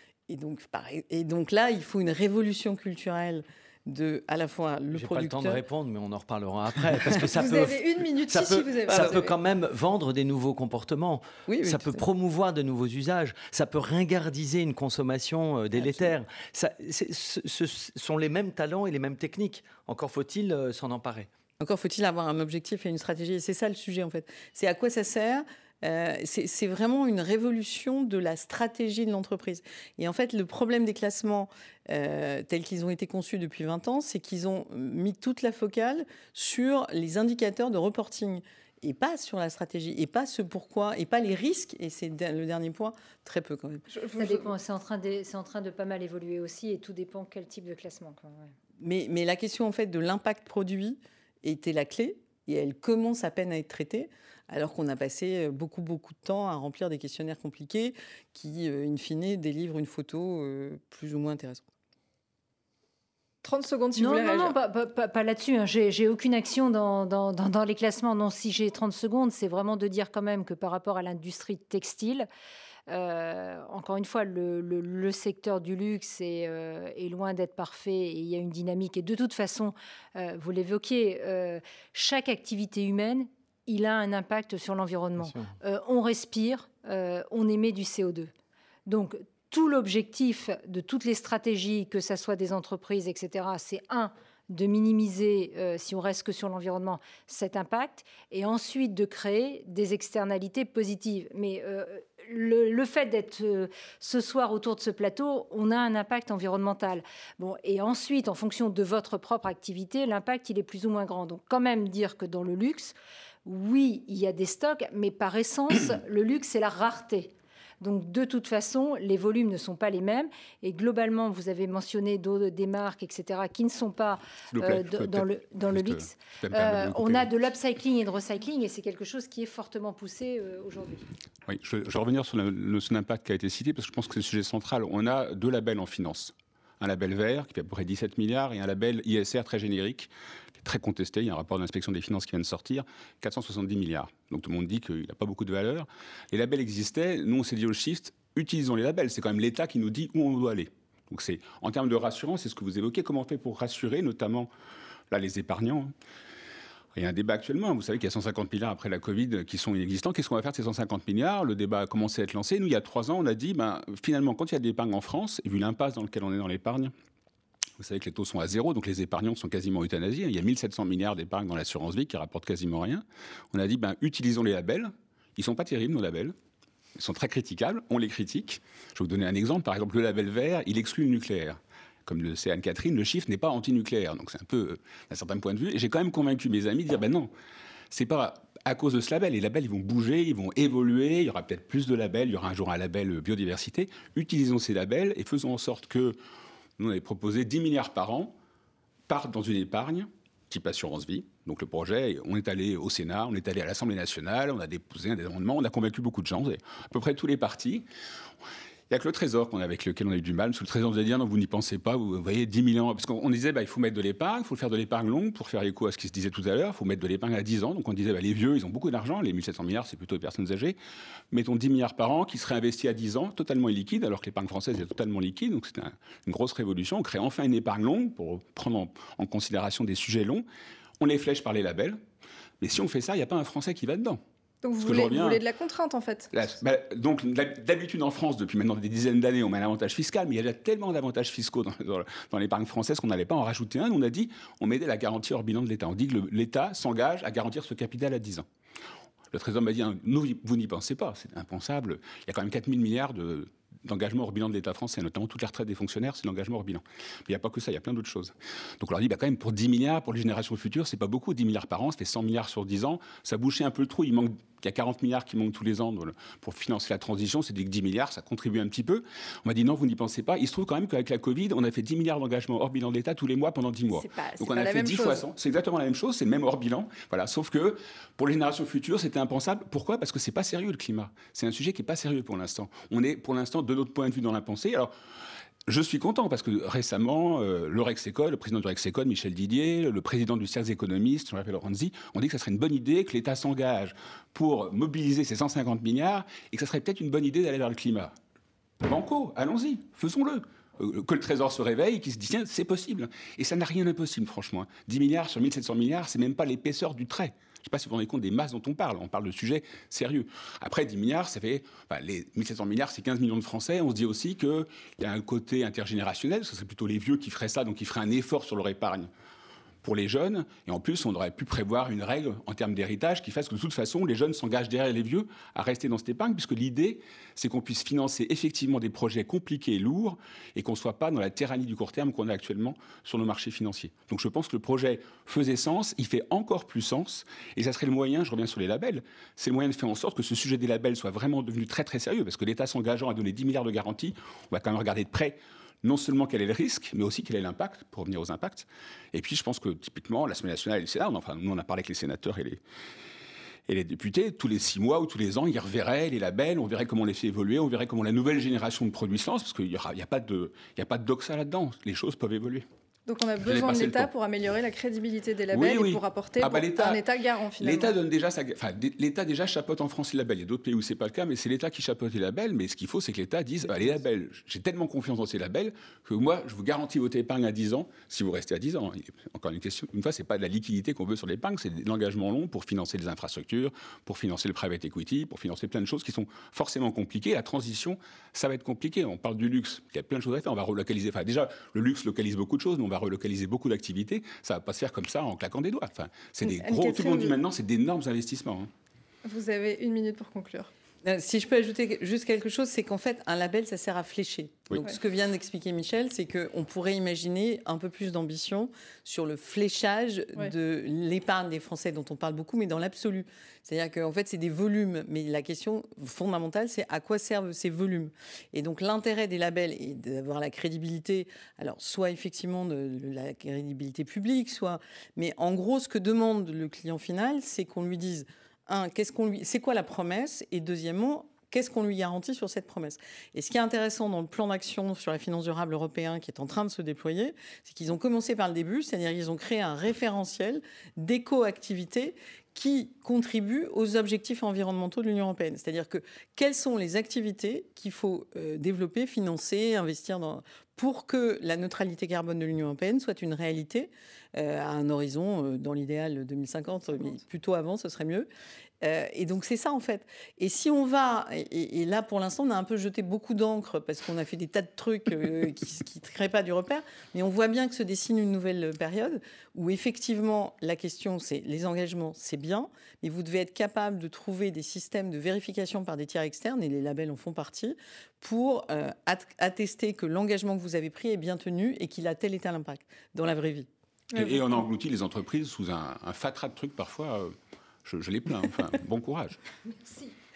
Et donc, et donc là, il faut une révolution culturelle de à la fois le producteur. pas le temps de répondre, mais on en reparlera après parce que ça vous peut. avez une minute. Ça si, peut, vous avez, ça peut quand même vendre des nouveaux comportements. Oui, ça peut promouvoir de nouveaux usages. Ça peut ringardiser une consommation euh, délétère. Ça, ce sont les mêmes talents et les mêmes techniques. Encore faut-il euh, s'en emparer. Encore faut-il avoir un objectif et une stratégie. Et c'est ça le sujet en fait. C'est à quoi ça sert euh, c'est vraiment une révolution de la stratégie de l'entreprise. Et en fait, le problème des classements euh, tels qu'ils ont été conçus depuis 20 ans, c'est qu'ils ont mis toute la focale sur les indicateurs de reporting et pas sur la stratégie, et pas ce pourquoi, et pas les risques, et c'est le dernier point, très peu quand même. Ça dépend, c'est en, train de, en train de pas mal évoluer aussi, et tout dépend quel type de classement. mais, mais la question en fait de l'impact produit était la clé, et elle commence à peine à être traitée alors qu'on a passé euh, beaucoup, beaucoup de temps à remplir des questionnaires compliqués qui, euh, in fine, délivrent une photo euh, plus ou moins intéressante. 30 secondes si non, vous voulez Non, non, pas, là-dessus. Hein. J'ai aucune action dans, dans, les classements. Non, si j'ai 30 secondes, c'est vraiment de dire quand même que par rapport à l'industrie textile, encore une fois, le, secteur du luxe est, est loin d'être parfait et il y a une dynamique. Et de toute façon, vous l'évoquiez, chaque activité humaine il a un impact sur l'environnement. Euh, on respire, euh, on émet du CO2. Donc, tout l'objectif de toutes les stratégies, que ce soit des entreprises, etc., c'est un, de minimiser, euh, si on reste que sur l'environnement, cet impact, et ensuite de créer des externalités positives. Mais le, fait d'être ce soir autour de ce plateau, on a un impact environnemental. Bon, et ensuite, en fonction de votre propre activité, l'impact, il est plus ou moins grand. Donc, quand même dire que dans le luxe, oui, il y a des stocks, mais par essence, le luxe, c'est la rareté. Donc, de toute façon, les volumes ne sont pas les mêmes. Et globalement, vous avez mentionné des marques, etc., qui ne sont pas euh, dans, le, dans le luxe. Euh, on a de l'upcycling et de recycling, et c'est quelque chose qui est fortement poussé euh, aujourd'hui. Oui, je, vais revenir sur le, notion d'impact qui a été cité, parce que je pense que c'est le sujet central. On a deux labels en finance. Un label vert, qui fait à peu près 17 milliards, et un label ISR très générique, très contesté. Il y a un rapport de l'inspection des finances qui vient de sortir, 470 milliards. Donc tout le monde dit qu'il n'a pas beaucoup de valeur. Les labels existaient. Nous, on s'est dit au Shift, utilisons les labels. C'est quand même l'État qui nous dit où on doit aller. Donc c'est en termes de rassurance, c'est ce que vous évoquez. Comment on fait pour rassurer, notamment là les épargnants il y a un débat actuellement. Vous savez qu'il y a 150 milliards après la Covid qui sont inexistants. Qu'est-ce qu'on va faire de ces 150 milliards? Le débat a commencé à être lancé. Nous, il y a trois ans, on a dit, ben, finalement, quand il y a de l'épargne en France, vu l'impasse dans laquelle on est dans l'épargne, vous savez que les taux sont à zéro, donc les épargnants sont quasiment euthanasiés. Il y a 1700 milliards d'épargne dans l'assurance vie qui rapportent quasiment rien. On a dit, ben, utilisons les labels. Ils sont pas terribles, nos labels. Ils sont très critiquables. On les critique. Je vais vous donner un exemple. Par exemple, le label vert, il exclut le nucléaire. Comme le sait Anne-Catherine, le chiffre n'est pas anti-nucléaire. Donc c'est un peu, d'un certain point de vue. Et j'ai quand même convaincu mes amis de dire, ben non, c'est pas à cause de ce label. Les labels, ils vont bouger, ils vont évoluer. Il y aura peut-être plus de labels. Il y aura un jour un label biodiversité. Utilisons ces labels et faisons en sorte que nous, on proposé 10 milliards par an partent dans une épargne type assurance vie. Donc le projet, on est allé au Sénat, on est allé à l'Assemblée nationale, on a déposé un amendements, on a convaincu beaucoup de gens, à peu près tous les partis. Il n'y a que le Trésor qu'on avec lequel on a eu du mal. Parce que le Trésor nous a dit non, vous n'y pensez pas, vous voyez 10 millions. Parce qu'on disait bah, il faut mettre de l'épargne, il faut faire de l'épargne longue pour faire écho à ce qui se disait tout à l'heure. Il faut mettre de l'épargne à 10 ans. Donc on disait bah, les vieux, ils ont beaucoup d'argent. Les 1700 milliards, c'est plutôt les personnes âgées. Mettons 10 milliards par an qui seraient investis à 10 ans, totalement illiquide, alors que l'épargne française est totalement liquide. Donc c'est une grosse révolution. On crée enfin une épargne longue pour prendre en, en considération des sujets longs. On les flèche par les labels. Mais si on fait ça, il n'y a pas un Français qui va dedans. Donc vous voulez, de la contrainte en fait bah, Donc d'habitude en France, depuis maintenant des dizaines d'années, on met un avantage fiscal, mais il y a déjà tellement d'avantages fiscaux dans, l'épargne française qu'on n'allait pas en rajouter un. On a dit, on mettait la garantie hors bilan de l'État. On dit que l'État s'engage à garantir ce capital à 10 ans. Le Trésor m'a dit, hein, nous, vous n'y pensez pas, c'est impensable. Il y a quand même 4 000 milliards de, d'engagement hors bilan de l'État français, notamment toutes les retraites des fonctionnaires, c'est l'engagement hors bilan. Mais il n'y a pas que ça, il y a plein d'autres choses. Donc on leur dit, bah, quand même, pour 10 milliards, pour les générations futures, c'est pas beaucoup, 10 milliards par an, ça fait 100 milliards sur 10 ans, ça bouchait un peu le trou, il manque il y a 40 milliards qui manquent tous les ans pour financer la transition, c'est que 10 milliards, ça contribue un petit peu. On m'a dit non, vous n'y pensez pas. Il se trouve quand même qu'avec la Covid, on a fait 10 milliards d'engagement hors bilan de l'État tous les mois pendant 10 mois. Donc on a fait 10 fois C'est exactement la même chose, c'est le même hors bilan. Voilà, sauf que pour les générations futures, c'était impensable. Pourquoi? Parce que c'est pas sérieux le climat. C'est un sujet qui est pas sérieux pour l'instant. On est pour l'instant de notre point de vue dans la pensée. Alors je suis content parce que récemment, euh, le le président du Rexecol, Michel Didier, le président du cercle économiste, Jean-Pierre Lorenzi, ont dit que ce serait une bonne idée que l'État s'engage pour mobiliser ces 150 milliards et que ce serait peut-être une bonne idée d'aller vers le climat. Banco, allons-y, faisons-le euh, que le Trésor se réveille qu'il se dit tiens, c'est possible. Et ça n'a rien d'impossible, franchement. 10 milliards sur 1700 milliards, c'est même pas l'épaisseur du trait. Pas si vous vous rendez compte des masses dont on parle. On parle de sujets sérieux. Après, 10 milliards, ça fait. les 1700 milliards, c'est 15 millions de Français. On se dit aussi qu'il y a un côté intergénérationnel. Ce serait plutôt les vieux qui feraient ça, donc qui feraient un effort sur leur épargne pour les jeunes. Et en plus, on aurait pu prévoir une règle en termes d'héritage qui fasse que de toute façon, les jeunes s'engagent derrière les vieux à rester dans cette épargne, puisque l'idée, c'est qu'on puisse financer effectivement des projets compliqués et lourds et qu'on ne soit pas dans la tyrannie du court terme qu'on a actuellement sur nos marchés financiers. Donc je pense que le projet faisait sens, il fait encore plus sens, et ça serait le moyen, je reviens sur les labels, c'est le moyen de faire en sorte que ce sujet des labels soit vraiment devenu très très sérieux, parce que l'État s'engageant à donner 10 milliards de garanties, on va quand même regarder de près non seulement quel est le risque, mais aussi quel est l'impact, pour revenir aux impacts. Et puis, je pense que typiquement, l'Assemblée nationale et le Sénat, enfin, nous, on a parlé avec les sénateurs et les, et les députés, tous les six mois ou tous les ans, ils reverraient les labels, on verrait comment on les fait évoluer, on verrait comment la nouvelle génération de produits se lance, parce qu'il n'y a, a, pas de, de doxa là-dedans. Les choses peuvent évoluer. Donc on a besoin de l'État pour améliorer la crédibilité des labels et pour apporter ah bah, un État garant finalement. L'État donne déjà sa, enfin, l'État déjà chapeaute en France les labels. Il y a d'autres pays où c'est pas le cas, mais c'est l'État qui chapeaute les labels. Mais ce qu'il faut, c'est que l'État dise bah, les labels. J'ai tellement confiance dans ces labels que moi, je vous garantis votre épargne à 10 ans si vous restez à 10 ans. Encore une question. Une fois, c'est pas de la liquidité qu'on veut sur l'épargne, c'est de l'engagement long pour financer les infrastructures, pour financer le private equity, pour financer plein de choses qui sont forcément compliquées. La transition, ça va être compliqué. On parle du luxe. Il y a plein de choses à faire. On va relocaliser. Enfin, déjà, le luxe localise beaucoup de choses, mais on va relocaliser beaucoup activité, ça va pas se faire comme ça en claquant des doigts. Enfin, c'est des gros, tout le monde dit maintenant, c'est d'énormes investissements. Hein. Vous avez une minute pour conclure. Euh, si je peux ajouter juste quelque chose, c'est qu'en fait, un label, ça sert à flécher. Donc, ce que vient d'expliquer Michel, c'est qu'on pourrait imaginer un peu plus d'ambition sur le fléchage de l'épargne des Français, dont on parle beaucoup, mais dans l'absolu. C'est-à-dire qu'en fait, c'est des volumes. Mais la question fondamentale, c'est à quoi servent ces volumes Et donc, l'intérêt des labels est d'avoir la crédibilité, alors, soit effectivement de la crédibilité publique, soit. Mais en gros, ce que demande le client final, c'est qu'on lui dise un, qu'est-ce qu'on lui, c'est quoi la promesse? Et deuxièmement, qu'est-ce qu'on lui garantit sur cette promesse? Et ce qui est intéressant dans le plan d'action sur la finance durable européen qui est en train de se déployer, c'est qu'ils ont commencé par le début, c'est-à-dire qu'ils ont créé un référentiel d'éco-activité qui contribue aux objectifs environnementaux de l'Union européenne. C'est-à-dire que quelles sont les activités qu'il faut euh, développer, financer, investir dans, pour que la neutralité carbone de l'Union européenne soit une réalité euh, à un horizon, euh, dans l'idéal 2050, mais plutôt avant, ce serait mieux. Euh, et donc c'est ça en fait. Et si on va, et, là pour l'instant on a un peu jeté beaucoup d'encre parce qu'on a fait des tas de trucs qui ne créent pas du repère, mais on voit bien que se dessine une nouvelle période où effectivement la question c'est les engagements c'est bien, mais vous devez être capable de trouver des systèmes de vérification par des tiers externes et les labels en font partie pour attester que l'engagement que vous avez pris est bien tenu et qu'il a tel et tel impact dans la vraie vie. Et, on engloutit les entreprises sous un, fatras de trucs parfois. Euh, je, les plains. Enfin, bon courage. Merci.